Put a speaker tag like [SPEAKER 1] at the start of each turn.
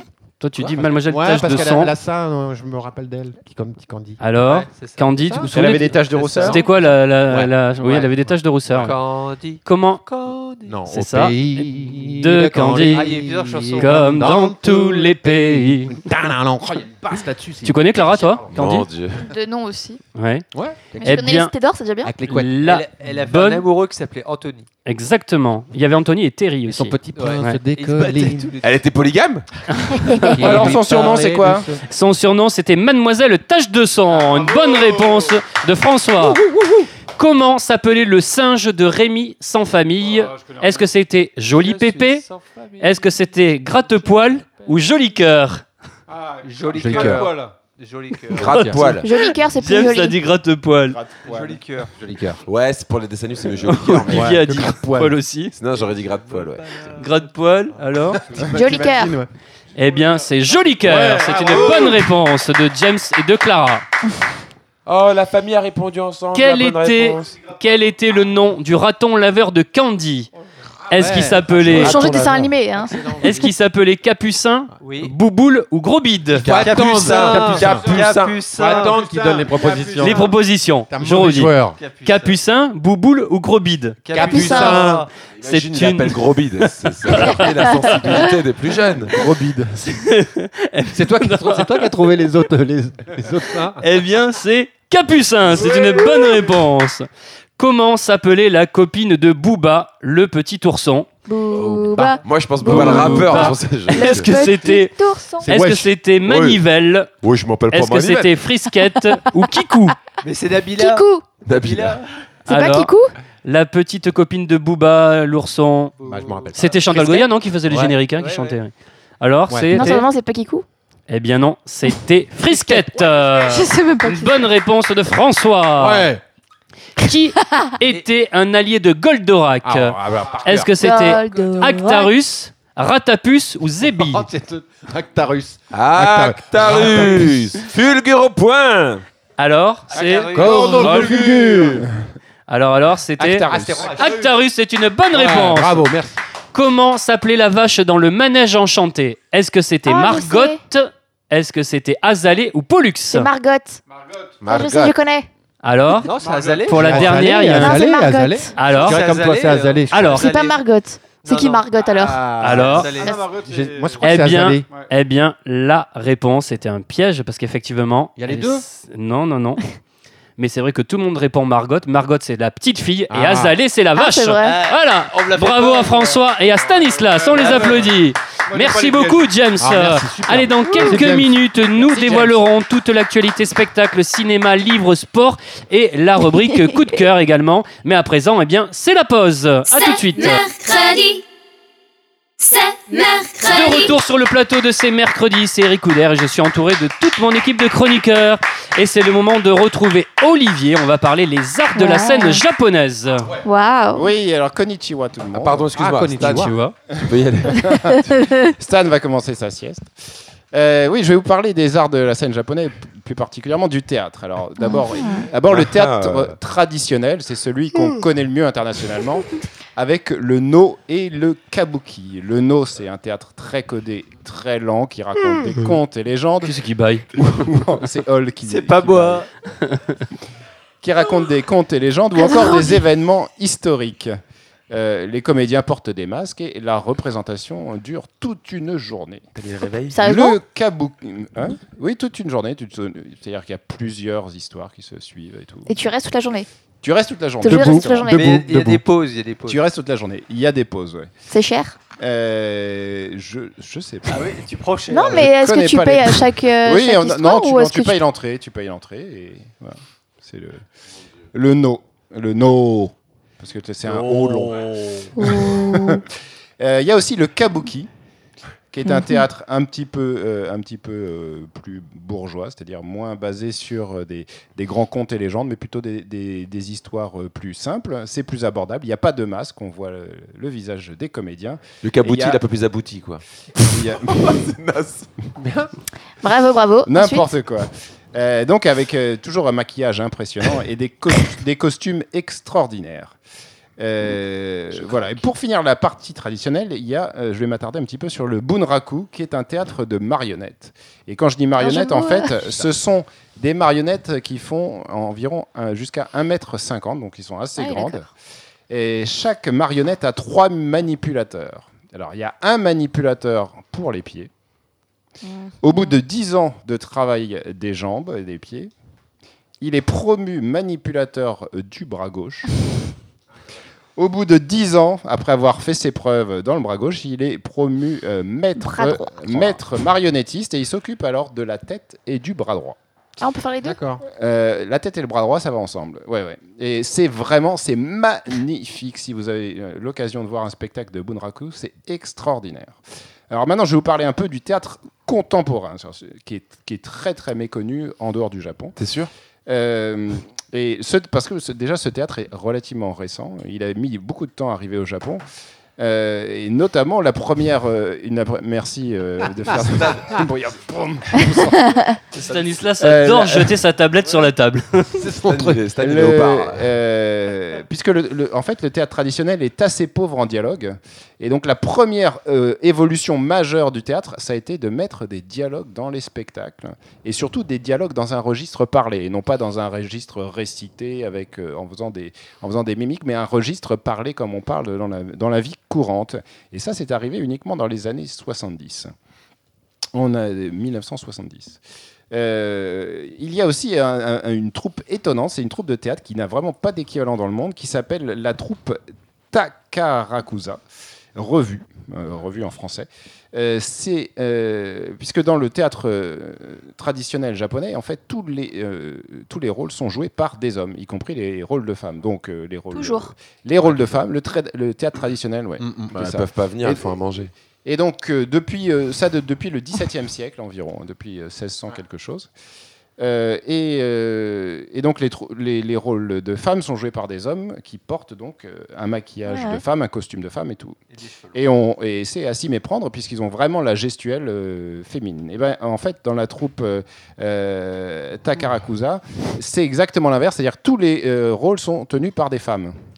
[SPEAKER 1] Toi, tu
[SPEAKER 2] Ouais,
[SPEAKER 1] dis Mademoiselle
[SPEAKER 2] Ouais,
[SPEAKER 1] Tache
[SPEAKER 2] parce
[SPEAKER 1] de
[SPEAKER 2] qu'elle
[SPEAKER 1] Son.
[SPEAKER 2] a- elle a ça, euh, je me rappelle d'elle, qui- comme petit Candy.
[SPEAKER 1] Alors, Candy, tu vous
[SPEAKER 3] Elle avait
[SPEAKER 1] souvenez
[SPEAKER 3] des taches de
[SPEAKER 4] Ah, C'est
[SPEAKER 3] rousseur.
[SPEAKER 1] C'était quoi la. la-
[SPEAKER 5] Ouais.
[SPEAKER 1] la- Oui,
[SPEAKER 5] Ouais.
[SPEAKER 1] elle avait des taches de rousseur.
[SPEAKER 4] Candy,
[SPEAKER 1] Comment
[SPEAKER 4] Candy.
[SPEAKER 2] Non,
[SPEAKER 1] C'est
[SPEAKER 2] au
[SPEAKER 1] ça.
[SPEAKER 2] pays
[SPEAKER 1] De Candy.
[SPEAKER 4] Ah, il y a plusieurs chansons.
[SPEAKER 1] Comme dans tous les pays.
[SPEAKER 2] Putain, non, il y a une passe là-dessus. c'est-
[SPEAKER 1] Tu connais Clara, toi
[SPEAKER 5] Mon
[SPEAKER 1] Candy
[SPEAKER 5] Dieu.
[SPEAKER 6] De nom aussi.
[SPEAKER 1] Ouais.
[SPEAKER 2] Ouais.
[SPEAKER 1] Eh
[SPEAKER 6] Mais je connais
[SPEAKER 1] bien-
[SPEAKER 6] les Cités d'Or, c'est déjà bien.
[SPEAKER 2] Avec les couettes.
[SPEAKER 1] La
[SPEAKER 4] Elle, elle avait
[SPEAKER 1] bonne-
[SPEAKER 4] un amoureux qui s'appelait Anthony.
[SPEAKER 1] Exactement. Il y avait Anthony et Terry aussi.
[SPEAKER 2] Son petit prince
[SPEAKER 1] Ouais.
[SPEAKER 2] des
[SPEAKER 4] Ils se battaient
[SPEAKER 2] collines.
[SPEAKER 4] tous les deux.
[SPEAKER 5] Elle était polygame
[SPEAKER 3] Alors, son surnom, c'est quoi
[SPEAKER 1] Son surnom, c'était Mademoiselle Tache de Sang. Une bonne réponse de François. Comment s'appelait le singe de Rémi sans famille Est-ce que c'était Joli
[SPEAKER 4] Je suis
[SPEAKER 1] Pépé
[SPEAKER 4] sans famille.
[SPEAKER 1] Est-ce que c'était Gratte-Poil ou Joli Cœur
[SPEAKER 4] Joli
[SPEAKER 2] Joli
[SPEAKER 4] cœur.
[SPEAKER 2] cœur.
[SPEAKER 4] Voilà. Ah, Joli cœur.
[SPEAKER 5] Gratte poil.
[SPEAKER 6] Joli cœur, c'est plus
[SPEAKER 1] James a
[SPEAKER 6] joli.
[SPEAKER 1] dit Gratte-Poil.
[SPEAKER 4] Joli cœur.
[SPEAKER 2] Joli cœur.
[SPEAKER 5] Ouais, c'est pour les dessins animés, c'est le jeu.
[SPEAKER 1] Olivier a dit Gratte-Poil aussi.
[SPEAKER 5] hein. Sinon, j'aurais dit gratte poil, ouais.
[SPEAKER 1] Gratte-Poil, alors
[SPEAKER 6] Joli cœur.
[SPEAKER 1] Eh bien, c'est Joli Cœur. C'est une bonne réponse de James et de Clara.
[SPEAKER 5] Oh, la famille a répondu ensemble.
[SPEAKER 1] Quel
[SPEAKER 5] la bonne
[SPEAKER 1] était,
[SPEAKER 5] réponse.
[SPEAKER 1] quel était le nom du raton laveur de Candy Est-ce qu'il
[SPEAKER 4] ouais.
[SPEAKER 1] s'appelait
[SPEAKER 6] Faut changer de dessin animé. Hein.
[SPEAKER 1] est-ce qu'il s'appelait Capucin,
[SPEAKER 4] Oui.
[SPEAKER 1] Bouboule ou Gros Bide
[SPEAKER 5] Faut attendre,
[SPEAKER 4] Capucin.
[SPEAKER 5] Capucin.
[SPEAKER 2] Faut attendre qu'il donne les propositions.
[SPEAKER 1] Les propositions, je redis.
[SPEAKER 2] joueur.
[SPEAKER 1] Capucin, Bouboule ou Gros Bide
[SPEAKER 2] Capucin.
[SPEAKER 5] C'est
[SPEAKER 1] C'est
[SPEAKER 5] une
[SPEAKER 1] une-
[SPEAKER 5] appelle gros bide. C'est c'est heurter la sensibilité des plus jeunes.
[SPEAKER 2] Gros bide. C'est toi, qui- c'est toi qui as trouvé les autres, les, les autres seins.
[SPEAKER 1] Eh bien, c'est Capucin, c'est une bonne réponse. Comment s'appelait la copine de Booba, le petit ourson
[SPEAKER 6] Booba.
[SPEAKER 5] Moi, je pense pas mal rappeur. je pense- je-
[SPEAKER 1] Est-ce que
[SPEAKER 6] Petit
[SPEAKER 1] c'était
[SPEAKER 6] ourson.
[SPEAKER 1] est-ce que
[SPEAKER 2] Wesh.
[SPEAKER 1] c'était Manivelle
[SPEAKER 5] Oui, je m'appelle pas
[SPEAKER 1] Est-ce que
[SPEAKER 5] Manuel.
[SPEAKER 1] c'était Frisquette ou Kikou
[SPEAKER 4] Mais c'est Nabila.
[SPEAKER 6] Kikou.
[SPEAKER 5] Nabila.
[SPEAKER 6] C'est pas
[SPEAKER 1] Alors,
[SPEAKER 6] Kikou
[SPEAKER 1] La petite copine de Booba, l'ourson.
[SPEAKER 2] Bah, je m'en rappelle.
[SPEAKER 1] C'était Chantal Goya, non, qui faisait les
[SPEAKER 2] Ouais.
[SPEAKER 1] génériques, hein, qui
[SPEAKER 4] Ouais,
[SPEAKER 1] chantait. ouais. Alors,
[SPEAKER 2] Ouais.
[SPEAKER 6] Non,
[SPEAKER 1] c'était.
[SPEAKER 6] seulement c'est pas Kikou.
[SPEAKER 1] Eh bien, non, c'était Frisquette. euh,
[SPEAKER 6] Je sais même pas
[SPEAKER 1] Une
[SPEAKER 6] qui.
[SPEAKER 1] bonne réponse de François.
[SPEAKER 2] Ouais.
[SPEAKER 1] Qui était un allié de Goldorak
[SPEAKER 2] Ah, ah, bah, par
[SPEAKER 1] Est-ce
[SPEAKER 2] cœur.
[SPEAKER 1] que c'était
[SPEAKER 6] Goldorak.
[SPEAKER 1] Actarus, Ratapus ou Zébi
[SPEAKER 2] Oh, c'est tout. Actarus.
[SPEAKER 5] Ah, Actarus. Fulgure au point.
[SPEAKER 1] Alors,
[SPEAKER 6] Ah,
[SPEAKER 1] c'est.
[SPEAKER 4] Actarus.
[SPEAKER 2] Cordon de fulgure.
[SPEAKER 1] Alors, alors, c'était.
[SPEAKER 4] Ah,
[SPEAKER 2] Actarus.
[SPEAKER 4] c'est vrai.
[SPEAKER 1] Actarus, c'est une bonne réponse.
[SPEAKER 2] Ouais, Bravo, merci.
[SPEAKER 1] Comment s'appelait la vache dans le manège enchanté Est-ce que c'était
[SPEAKER 6] Ah, je
[SPEAKER 1] Margot Est-ce que c'était Azalée ou Pollux
[SPEAKER 6] C'est Margot. Ah, Je sais, je connais.
[SPEAKER 1] Alors,
[SPEAKER 4] Non, c'est Azalée.
[SPEAKER 1] pour la
[SPEAKER 2] Azalée,
[SPEAKER 1] dernière, Ah, il y a un...
[SPEAKER 6] Non, c'est
[SPEAKER 2] Azalée,
[SPEAKER 6] Margot.
[SPEAKER 2] Azalée. Je
[SPEAKER 1] Alors,
[SPEAKER 2] dirais comme toi,
[SPEAKER 4] Azalée,
[SPEAKER 2] c'est Azalée. je
[SPEAKER 1] alors,
[SPEAKER 6] C'est pas
[SPEAKER 4] Azalée.
[SPEAKER 6] Margot.
[SPEAKER 3] Ah,
[SPEAKER 6] C'est
[SPEAKER 4] Non,
[SPEAKER 6] qui
[SPEAKER 4] non. Ah,
[SPEAKER 6] Margot alors
[SPEAKER 1] alors,
[SPEAKER 4] Azalée.
[SPEAKER 2] J'ai- Moi, je crois
[SPEAKER 1] eh
[SPEAKER 2] que c'est
[SPEAKER 1] bien,
[SPEAKER 2] Azalée.
[SPEAKER 1] eh bien, la réponse était un piège parce qu'effectivement,
[SPEAKER 2] Il y a les
[SPEAKER 1] elle-
[SPEAKER 2] deux
[SPEAKER 1] Non, non, non. Mais c'est vrai que tout le monde répond Margot. Margot, c'est la petite fille et
[SPEAKER 2] Ah. Oh,
[SPEAKER 1] Azalée, c'est la
[SPEAKER 6] Ah,
[SPEAKER 1] vache.
[SPEAKER 6] c'est vrai.
[SPEAKER 1] voilà.
[SPEAKER 4] On me l'a fait
[SPEAKER 1] Bravo
[SPEAKER 4] peur.
[SPEAKER 1] à François et à Stanislas. On les applaudit. Merci beaucoup, James. Euh,
[SPEAKER 2] Ah, merci, super.
[SPEAKER 1] Allez, dans quelques
[SPEAKER 2] James.
[SPEAKER 1] minutes, nous
[SPEAKER 4] James.
[SPEAKER 1] dévoilerons toute l'actualité spectacle, cinéma, livre, sport et la rubrique coup de cœur également. Mais à présent, eh bien, c'est la pause. À tout de suite.
[SPEAKER 7] Mercredi. C'est mercredi.
[SPEAKER 1] De retour sur le plateau de ces mercredis, c'est Eric Couder et je suis entouré de toute mon équipe de chroniqueurs. Et c'est le moment de retrouver Olivier. On va parler les arts de la
[SPEAKER 6] Ouais.
[SPEAKER 1] scène japonaise.
[SPEAKER 3] Ah.
[SPEAKER 6] Waouh.
[SPEAKER 3] Oui, alors konnichiwa tout le monde.
[SPEAKER 5] Pardon,
[SPEAKER 2] Ah,
[SPEAKER 5] excuse-moi. Stan,
[SPEAKER 2] konnichiwa.
[SPEAKER 5] tu peux y aller.
[SPEAKER 3] Stan va commencer sa sieste. Euh, oui, je vais vous parler des arts de la scène japonaise, p- plus particulièrement du théâtre. Alors d'abord, d'abord le théâtre euh,
[SPEAKER 5] Ah.
[SPEAKER 3] traditionnel, c'est celui qu'on connaît le mieux internationalement, avec le no et le kabuki. Le no, c'est un théâtre très codé, très lent, qui raconte des contes et légendes.
[SPEAKER 1] Qui c'est qui baille
[SPEAKER 3] c'est Hall qui.
[SPEAKER 4] C'est pas
[SPEAKER 3] qui
[SPEAKER 4] moi.
[SPEAKER 3] qui raconte des contes et légendes ou encore des événements historiques. Euh, les comédiens portent des masques et la représentation dure toute une journée.
[SPEAKER 5] Les réveils.
[SPEAKER 6] Sérieusement
[SPEAKER 3] Le kabuki. hein oui, toute une journée. toute une- C'est-à-dire qu'il y a plusieurs histoires qui se suivent et tout.
[SPEAKER 6] Et tu restes toute la journée.
[SPEAKER 3] Tu restes toute la journée.
[SPEAKER 6] T'es obligé de rester toute la journée.
[SPEAKER 4] Mais il y a des pauses, il y a des pauses.
[SPEAKER 3] Tu restes toute la journée. Il y a des pauses, ouais.
[SPEAKER 6] C'est cher.
[SPEAKER 3] Euh, je, je sais pas.
[SPEAKER 4] Ah oui, tu prends chez
[SPEAKER 6] Non, mais est-ce
[SPEAKER 3] Oh, connais
[SPEAKER 6] que tu
[SPEAKER 3] pas
[SPEAKER 6] payes
[SPEAKER 3] les-
[SPEAKER 6] à chaque. euh,
[SPEAKER 3] oui,
[SPEAKER 6] chaque
[SPEAKER 3] on-
[SPEAKER 6] histoire,
[SPEAKER 3] non, tu,
[SPEAKER 6] ou
[SPEAKER 3] non,
[SPEAKER 6] est-ce
[SPEAKER 3] tu
[SPEAKER 6] que
[SPEAKER 3] payes l'entrée, tu payes l'entrée et voilà. C'est le le no, le no parce que c'est un
[SPEAKER 5] Oh,
[SPEAKER 3] O long.
[SPEAKER 6] Ouh.
[SPEAKER 3] Euh, Il y a aussi le kabuki, qui est un
[SPEAKER 6] Mhm.
[SPEAKER 3] théâtre un petit peu, euh, un petit peu euh, plus bourgeois, c'est-à-dire moins basé sur euh, des, des grands contes et légendes, mais plutôt des, des- des histoires euh, plus simples. C'est plus abordable. Il n'y a pas de masque, on voit le, le visage des comédiens.
[SPEAKER 5] Le cabouti,
[SPEAKER 3] Et y a-
[SPEAKER 5] il est un peu plus abouti, quoi.
[SPEAKER 3] Il y a-
[SPEAKER 6] Bravo, bravo. Ensuite,
[SPEAKER 3] N'importe quoi. Euh, donc avec euh, toujours un maquillage impressionnant et des, cos- des costumes extraordinaires. Euh, voilà. Et pour finir la partie traditionnelle, il y a, euh, je vais m'attarder un petit peu sur le Bunraku, qui est un théâtre de marionnettes. Et quand je dis marionnettes, en
[SPEAKER 6] j'aime bien.
[SPEAKER 3] fait, ce sont des marionnettes qui font environ un- jusqu'à 1,50 m, donc ils sont assez
[SPEAKER 6] Ah oui,
[SPEAKER 3] grandes.
[SPEAKER 6] d'accord.
[SPEAKER 3] Et chaque marionnette a trois manipulateurs. Alors, il y a un manipulateur pour les pieds. Au bout de 10 ans de travail des jambes et des pieds, il est promu manipulateur du bras gauche. Au bout de 10 ans, après avoir fait ses preuves dans le bras gauche, il est promu euh, maître,
[SPEAKER 6] Bras droit.
[SPEAKER 3] maître marionnettiste et il s'occupe alors de la tête et du bras droit.
[SPEAKER 6] Ah, on peut faire les deux
[SPEAKER 2] D'accord.
[SPEAKER 3] Euh, la tête et le bras droit, ça va ensemble. Ouais, ouais. Et c'est vraiment, c'est magnifique. Si vous avez euh, l'occasion de voir un spectacle de Bunraku, c'est extraordinaire. Alors maintenant, je vais vous parler un peu du théâtre contemporain, sur ce- qui est, qui est très très méconnu en dehors du Japon.
[SPEAKER 5] T'es sûr
[SPEAKER 3] Euh, et ce- parce que ce- déjà, ce théâtre est relativement récent. Il a mis beaucoup de temps à arriver au Japon. Euh, et notamment la première. euh, une, appre- merci euh, de faire. Boum.
[SPEAKER 1] Stanislas
[SPEAKER 3] Euh,
[SPEAKER 1] adore
[SPEAKER 3] la-
[SPEAKER 1] jeter sa tablette sur la table.
[SPEAKER 5] C'est son truc.
[SPEAKER 3] Le- euh, puisque le- le- en fait le théâtre traditionnel est assez pauvre en dialogue et donc la première euh, évolution majeure du théâtre ça a été de mettre des dialogues dans les spectacles et surtout des dialogues dans un registre parlé et non pas dans un registre récité avec euh, en faisant des en faisant des mimiques mais un registre parlé comme on parle dans la, dans la vie courante et ça c'est arrivé uniquement dans les années 70 on a 1970 euh, il y a aussi un- un- une troupe étonnante, c'est une troupe de théâtre qui n'a vraiment pas d'équivalent dans le monde, qui s'appelle la troupe Takarakusa, revue, euh, revue en français. Euh, c'est euh, puisque dans le théâtre euh, traditionnel japonais, en fait, tous les euh, tous les rôles sont joués par des hommes, y compris les rôles de femmes. Donc euh, les rôles
[SPEAKER 6] Toujours.
[SPEAKER 3] les rôles de femmes, le, trai- le théâtre traditionnel, ouais.
[SPEAKER 2] Mm,
[SPEAKER 5] Bah,
[SPEAKER 3] C'est
[SPEAKER 5] ils
[SPEAKER 3] ça.
[SPEAKER 5] peuvent pas venir,
[SPEAKER 3] Et-
[SPEAKER 5] il faut à manger.
[SPEAKER 3] Et donc, euh, depuis, euh, ça, de- depuis le XVIIe siècle environ, hein, depuis euh, 1600 quelque chose. Euh, et, euh, et donc, les, trou- les, les rôles de femmes sont joués par des hommes qui portent donc euh, un maquillage
[SPEAKER 6] Ouais,
[SPEAKER 3] de
[SPEAKER 6] ouais.
[SPEAKER 3] femme, un costume de femme et tout. Et, on, et c'est à s'y méprendre puisqu'ils ont vraiment la gestuelle euh, féminine. Et ben, en fait, dans la troupe euh, euh, Takarakusa, c'est exactement l'inverse, c'est-à-dire que tous les euh, rôles sont tenus par des femmes.